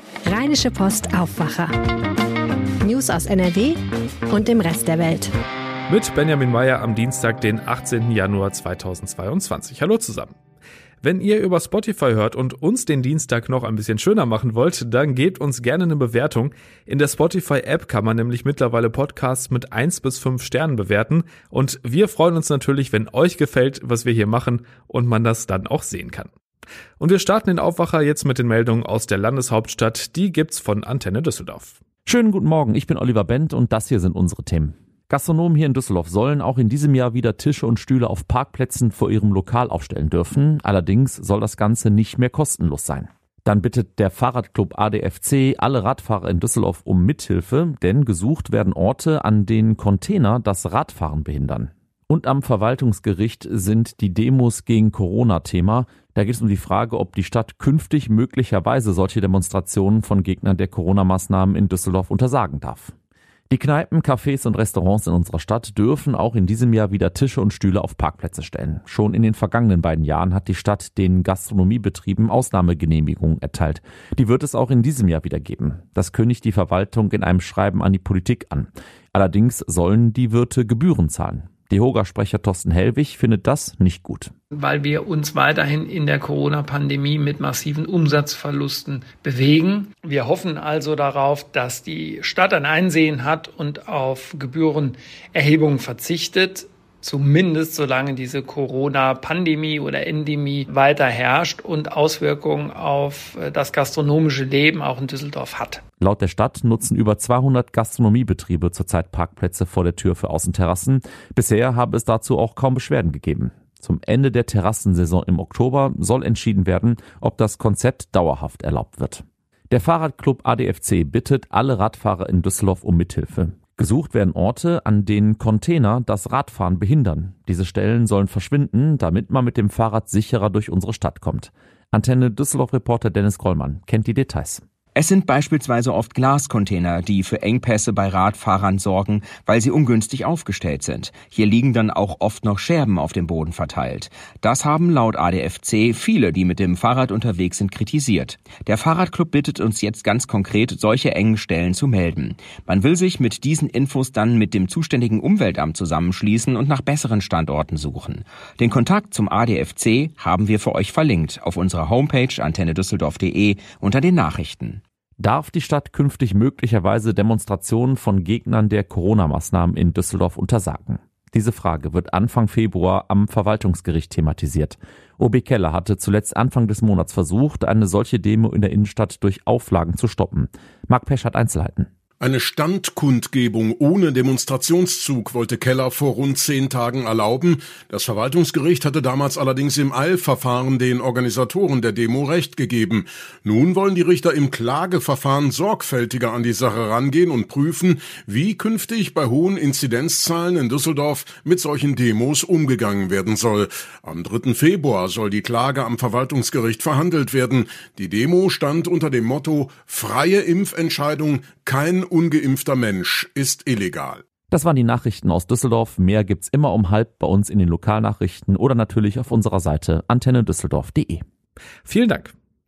Rheinische Post Aufwacher. News aus NRW und dem Rest der Welt. Mit Benjamin Meyer am Dienstag, den 18. Januar 2022. Hallo zusammen. Wenn ihr über Spotify hört und uns den Dienstag noch ein bisschen schöner machen wollt, dann gebt uns gerne eine Bewertung. In der Spotify-App kann man nämlich mittlerweile Podcasts mit eins bis fünf Sternen bewerten. Und wir freuen uns natürlich, wenn euch gefällt, was wir hier machen und man das dann auch sehen kann. Und wir starten den Aufwacher jetzt mit den Meldungen aus der Landeshauptstadt. Die gibt's von Antenne Düsseldorf. Schönen guten Morgen, ich bin Oliver Bent und das hier sind unsere Themen. Gastronomen hier in Düsseldorf sollen auch in diesem Jahr wieder Tische und Stühle auf Parkplätzen vor ihrem Lokal aufstellen dürfen. Allerdings soll das Ganze nicht mehr kostenlos sein. Dann bittet der Fahrradclub ADFC alle Radfahrer in Düsseldorf um Mithilfe, denn gesucht werden Orte, an denen Container das Radfahren behindern. Und am Verwaltungsgericht sind die Demos gegen Corona-Thema. Da geht es um die Frage, ob die Stadt künftig möglicherweise solche Demonstrationen von Gegnern der Corona-Maßnahmen in Düsseldorf untersagen darf. Die Kneipen, Cafés und Restaurants in unserer Stadt dürfen auch in diesem Jahr wieder Tische und Stühle auf Parkplätze stellen. Schon in den vergangenen beiden Jahren hat die Stadt den Gastronomiebetrieben Ausnahmegenehmigungen erteilt. Die wird es auch in diesem Jahr wieder geben. Das kündigt die Verwaltung in einem Schreiben an die Politik an. Allerdings sollen die Wirte Gebühren zahlen. DEHOGA-Sprecher Thorsten Hellwig findet das nicht gut. Weil wir uns weiterhin in der Corona-Pandemie mit massiven Umsatzverlusten bewegen. Wir hoffen also darauf, dass die Stadt ein Einsehen hat und auf Gebührenerhebungen verzichtet zumindest solange diese Corona-Pandemie oder Endemie weiter herrscht und Auswirkungen auf äh, das gastronomische Leben auch in Düsseldorf hat. Laut der Stadt nutzen über 200 Gastronomiebetriebe zurzeit Parkplätze vor der Tür für Außenterrassen. Bisher habe es dazu auch kaum Beschwerden gegeben. Zum Ende der Terrassensaison im Oktober soll entschieden werden, ob das Konzept dauerhaft erlaubt wird. Der Fahrradclub ADFC bittet alle Radfahrer in Düsseldorf um Mithilfe. Gesucht werden Orte, an denen Container das Radfahren behindern. Diese Stellen sollen verschwinden, damit man mit dem Fahrrad sicherer durch unsere Stadt kommt. Antenne Düsseldorf-Reporter Dennis Grollmann kennt die Details. Es sind beispielsweise oft Glascontainer, die für Engpässe bei Radfahrern sorgen, weil sie ungünstig aufgestellt sind. Hier liegen dann auch oft noch Scherben auf dem Boden verteilt. Das haben laut ADFC viele, die mit dem Fahrrad unterwegs sind, kritisiert. Der Fahrradclub bittet uns jetzt ganz konkret, solche engen Stellen zu melden. Man will sich mit diesen Infos dann mit dem zuständigen Umweltamt zusammenschließen und nach besseren Standorten suchen. Den Kontakt zum ADFC haben wir für euch verlinkt auf unserer Homepage antennedüsseldorf.de unter den Nachrichten. Darf die Stadt künftig möglicherweise Demonstrationen von Gegnern der Corona-Maßnahmen in Düsseldorf untersagen? Diese Frage wird Anfang Februar am Verwaltungsgericht thematisiert. OB Keller hatte zuletzt Anfang des Monats versucht, eine solche Demo in der Innenstadt durch Auflagen zu stoppen. Marc Pesch hat Einzelheiten. Eine Standkundgebung ohne Demonstrationszug wollte Keller vor rund zehn Tagen erlauben. Das Verwaltungsgericht hatte damals allerdings im Eilverfahren den Organisatoren der Demo Recht gegeben. Nun wollen die Richter im Klageverfahren sorgfältiger an die Sache rangehen und prüfen, wie künftig bei hohen Inzidenzzahlen in Düsseldorf mit solchen Demos umgegangen werden soll. Am 3. Februar soll die Klage am Verwaltungsgericht verhandelt werden. Die Demo stand unter dem Motto Freie Impfentscheidung, kein ungeimpfter Mensch ist illegal. Das waren die Nachrichten aus Düsseldorf. Mehr gibt's immer um halb bei uns in den Lokalnachrichten oder natürlich auf unserer Seite antennedüsseldorf.de. Vielen Dank.